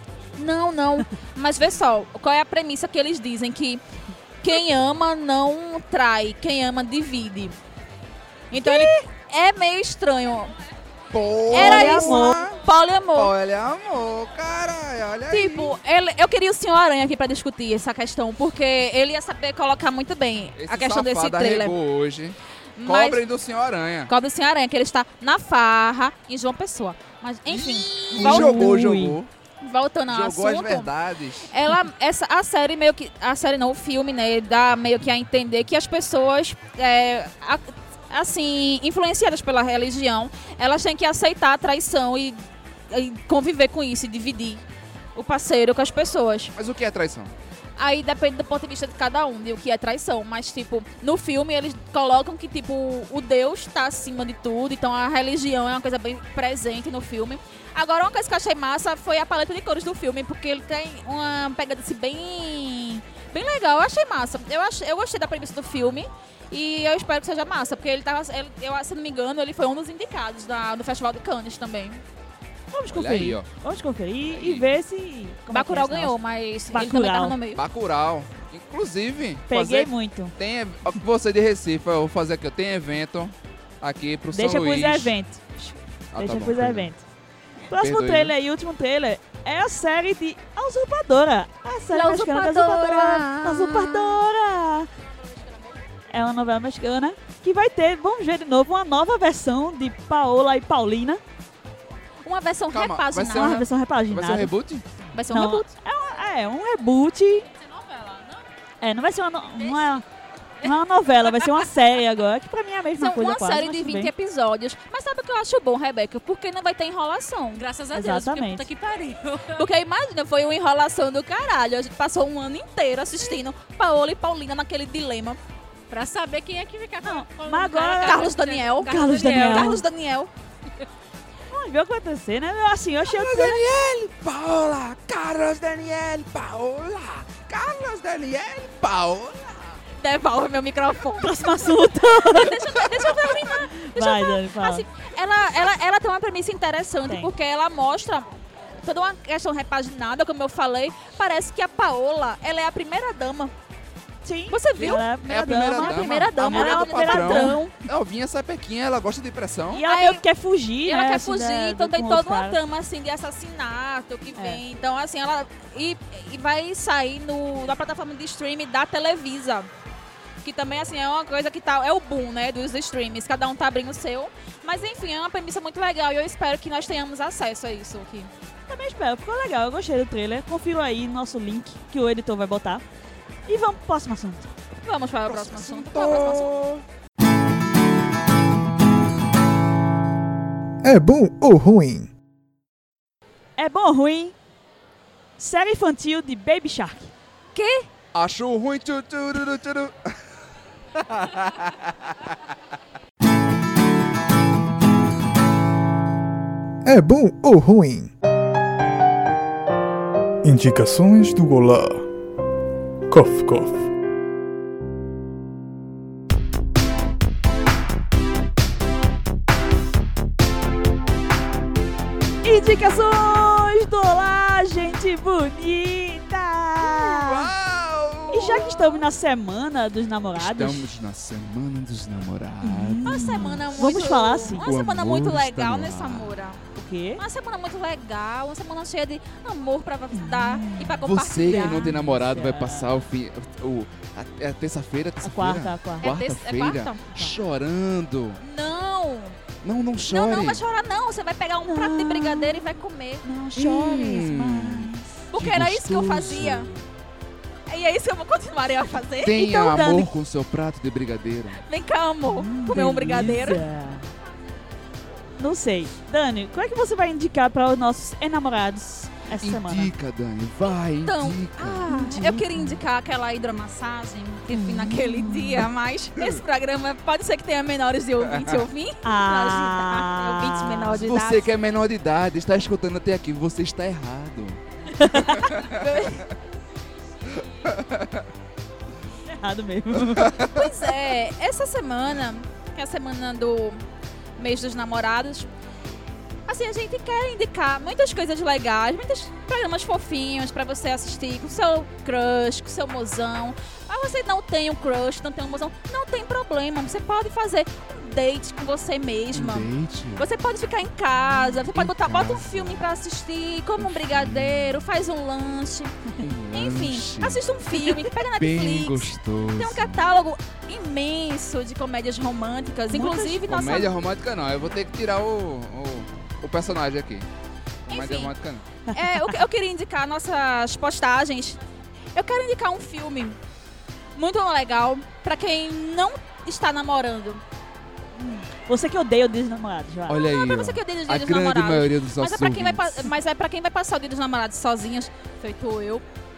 Não, não. Mas vê só, qual é a premissa que eles dizem? Que quem ama não trai, quem ama divide. Então ele é meio estranho. Porra! Era isso. Poliamor. Olha, amor, caralho, olha Tipo, ele- eu queria o Senhor Aranha aqui pra discutir essa questão, porque ele ia saber colocar muito bem aí. Esse a questão desse safado trailer. arregou hoje. Mas- Cobrem do Senhor Aranha. Cobre o Senhor Aranha, que ele está na farra em João Pessoa. Mas, enfim, Val- Jogou, Ui. jogou. voltando ao jogou as assunto. verdades. ela essa a série meio que a série não o filme né dá meio que a entender que as pessoas é, a- assim influenciadas pela religião elas têm que aceitar a traição e, e conviver com isso e dividir o parceiro com as pessoas Mas o que é traição? aí depende do ponto de vista de cada um de o que é traição mas tipo no filme eles colocam que tipo o Deus está acima de tudo então a religião é uma coisa bem presente no filme Agora, uma coisa que eu achei massa foi a paleta de cores do filme, porque ele tem uma pegada assim, bem. bem legal. Eu achei massa. Eu, achei, eu gostei da premissa do filme e eu espero que seja massa, porque ele tava. ele- eu, se não me engano, ele foi um dos indicados da, no Festival de Cannes também. Vamos Olha conferir. aí, ó. Vamos conferir Aí. e ver se. como é que é Bacurau esse ganhou, mas ele Bacurau. também tava no meio. Bacurau. Inclusive, Peguei fazer, muito. tem ev- você de Recife, eu vou fazer aqui, eu tenho evento aqui pro Deixa São pros Luís. eventos. Ah, Deixa tá bom, pros perdão. eventos. Próximo Perdoe, né? trailer e último trailer é a série de A Usurpadora. A série La mexicana da Usurpadora. Usurpadora. A Usurpadora. É uma novela mexicana que vai ter, vamos ver de novo, uma nova versão de Paola e Paulina. Uma versão Calma, vai repaginada. ser uma uma- versão Vai ser um repaginada. reboot? Vai ser um Não, reboot. É, um reboot. É, não vai ser uma, no- não é- não é uma novela, vai ser uma série agora, que pra mim é a mesma São coisa uma quase, série mas de tudo 20 bem. episódios. Mas sabe o que eu acho bom, Rebeca? Porque não vai ter enrolação. Graças a Deus, porque Exatamente. puta que pariu. Porque imagina, foi uma enrolação do caralho. A gente passou um ano inteiro assistindo Paola e Paulina naquele dilema. pra saber quem é que fica com mas com o cara, agora- cara, Carlos cara, Daniel. Carlos Daniel. Não. Carlos Daniel. Vamos ver o que vai acontecer, né? Eu, Assim, eu achei é o trailer- Daniel, Paola, Carlos Daniel, Paola, Carlos Daniel, Paola. Devolve meu microfone. próximo assunto. Deixa eu terminar. Deixa Vai, eu falar. Dani, fala. Assim, ela, ela, ela tem uma premissa interessante, Tem. porque ela mostra toda uma questão repaginada, como eu falei. Parece que a Paola, ela é a primeira dama. Sim. Você viu? Ela É a primeira Ela é dama. a primeira dama. A mulher ela é do a primeira patrão. É dama. Novinha, essa pequinha, ela gosta de pressão. E ela Aí- meio que quer fugir, Ah, E ela né, quer assim, fugir, da- então do- tem com É. toda os uma caras. trama assim de assassinato que vem. Então, assim, ela. E, e vai sair no, na plataforma de streaming da Televisa. Que também, assim, é uma coisa que tá. É o boom, né? Dos streams. Cada um tá abrindo o seu. Mas, enfim, é uma premissa muito legal e eu espero que nós tenhamos acesso a isso aqui. Também espero, ficou legal, eu gostei do trailer. Confiro aí nosso link que o editor vai botar. E vamos pro próximo assunto. Vamos para o próximo assunto. Qual é o próximo assunto? Tô- É bom ou ruim? É bom ou ruim? Série infantil de Baby Shark. Acho ruim. tchu, tchu, tchu, tchu, tchu. É bom ou ruim? Indicações do Olá. Cof, cof. Indicações do Olá, gente bonita! Uau! E já que estamos na semana dos namorados, Estamos na Semana dos Namorados. Uma semana muito. Vamos falar assim. Uma O semana amor muito está legal, no né, ar. Samora? o quê? Uma semana muito legal, uma semana cheia de amor pra dar e pra compartilhar. Você que não tem namorado vai passar o fim. O, a, a terça-feira, terça-feira. A quarta, a quarta. É terça- é Quarta-feira. quarta? Chorando. Não! Não, não Não, chore. não vai chorar não. Você vai pegar um Não. prato de brigadeiro e vai comer. Não chores chores mais. mais. Porque Que era isso que eu gostoso. fazia. E é isso que eu vou continuarei a fazer. Tenha Então, amor Dani- com seu prato de brigadeiro. Vem cá, amor. Hum, comer um brigadeiro. é Não sei. Dani, qual é que você vai indicar para os nossos enamorados essa semana? Indica, Dani. Vai, Então, indica. ah, eu queria indicar aquela hidromassagem que eu fiz naquele Hum. dia, mas esse programa pode ser que tenha menores de ouvinte ouvir. Ah, Ouvinte menor de idade. Você que é menor de idade, está escutando até aqui, você está errado. errado mesmo. Pois é, essa semana, que é a semana do mês dos namorados, assim, a gente quer indicar muitas coisas legais, muitos programas fofinhos pra você assistir com seu crush, com seu mozão. Mas você não tem um crush, não tem um mozão, não tem problema. Você pode fazer um date com você mesma. Gente, Você pode ficar em casa, você pode Um Em botar, bota um casa. filme pra assistir, come um brigadeiro, faz um lanche, enfim, assiste um filme, pega na Bem Netflix. gostoso. Tem um catálogo imenso de comédias românticas, inclusive nossa. Comédia romântica não, eu vou ter que tirar o, o, o personagem aqui. Comédia Enfim. romântica não. É, eu, eu queria indicar nossas postagens. Eu quero indicar um filme muito legal pra quem não está namorando. Você que odeia o Dia dos namorados, vai. Olha aí, Ah, é Pra ó. você que odeia os a dias dos grande namorados. maioria dos Mas nossos é, pra quem vai, pa- ouvintes. mas é pra quem vai passar o dia dos namorados sozinhas, feito eu.